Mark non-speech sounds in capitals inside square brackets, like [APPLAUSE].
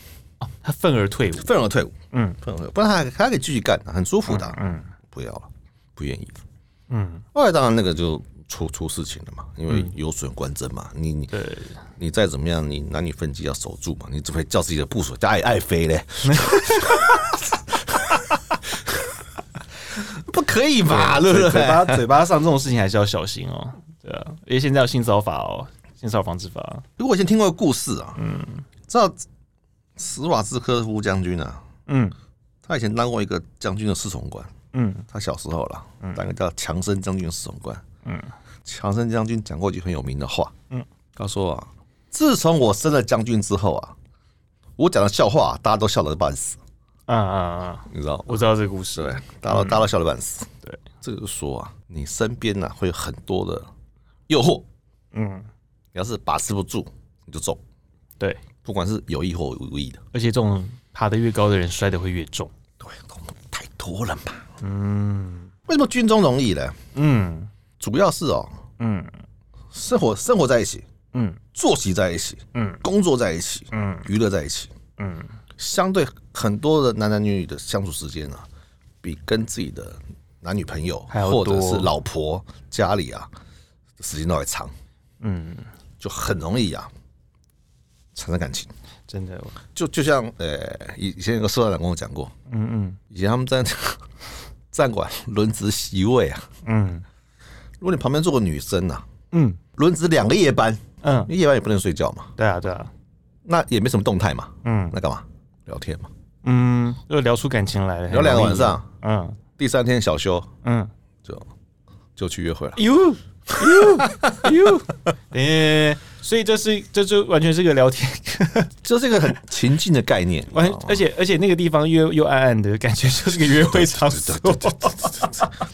哦他愤而退伍。愤而退伍，嗯愤而退伍，不然他还他还可以继续干啊，很舒服的啊，嗯不要了，不愿意。嗯，后来当然那个就出出事情了嘛，因为有损官箴嘛，你你对，你再怎么样，你男女分级要守住嘛，你怎么会叫自己的部属叫爱爱妃嘞？不可以吧，对不啊嘴对？巴嘴巴上这种事情还是要小心哦。对啊，因为现在有性骚扰法哦，性骚扰防治法。如果以前听过个故事啊，嗯，知道史瓦兹科夫将军啊，嗯他以前当过一个将军的侍从官，嗯他小时候啦，当个叫强森将军的侍从官，嗯，强森将军讲过一句很有名的话，嗯，他说啊，自从我升了将军之后啊，我讲的笑话大家都笑得半死，啊啊啊！你知道吗？我知道这个故事。对，大家都、大家都笑得半死。嗯对，这就是说啊，你身边呢、会有很多的诱惑，嗯，你要是把持不住，你就中，对，不管是有意或无意的，而且这种爬得越高的人摔得会越重。对，太多了嘛。嗯，为什么军中容易呢？嗯主要是哦，嗯生活生活在一起，嗯作息在一起，嗯，工作在一起，嗯，娱乐在一起，嗯，相对很多的男男女女的相处时间啊，比跟自己的男女朋友还要或者多是老婆家里啊，时间都还长，嗯，就很容易啊产生感情。真的。就就像呃，以以前有个社团长跟我讲过，嗯以前他们在 [LAUGHS] 站馆轮值席位啊，嗯嗯如果你旁边坐个女生啊，嗯轮值两个夜班，嗯，因为夜班也不能睡觉嘛，对啊对啊。那也没什么动态嘛，嗯那干嘛聊天嘛？嗯，就聊出感情来了。哎聊两个晚。上，嗯第三天小休嗯。就就去约会了。哟哟哟， [LAUGHS] 诶，所以这是这就完全是个聊天，这是一个很情境的概念，哦完你知道吗而且而且那个地方又又暗暗的感觉，就是个约会场所，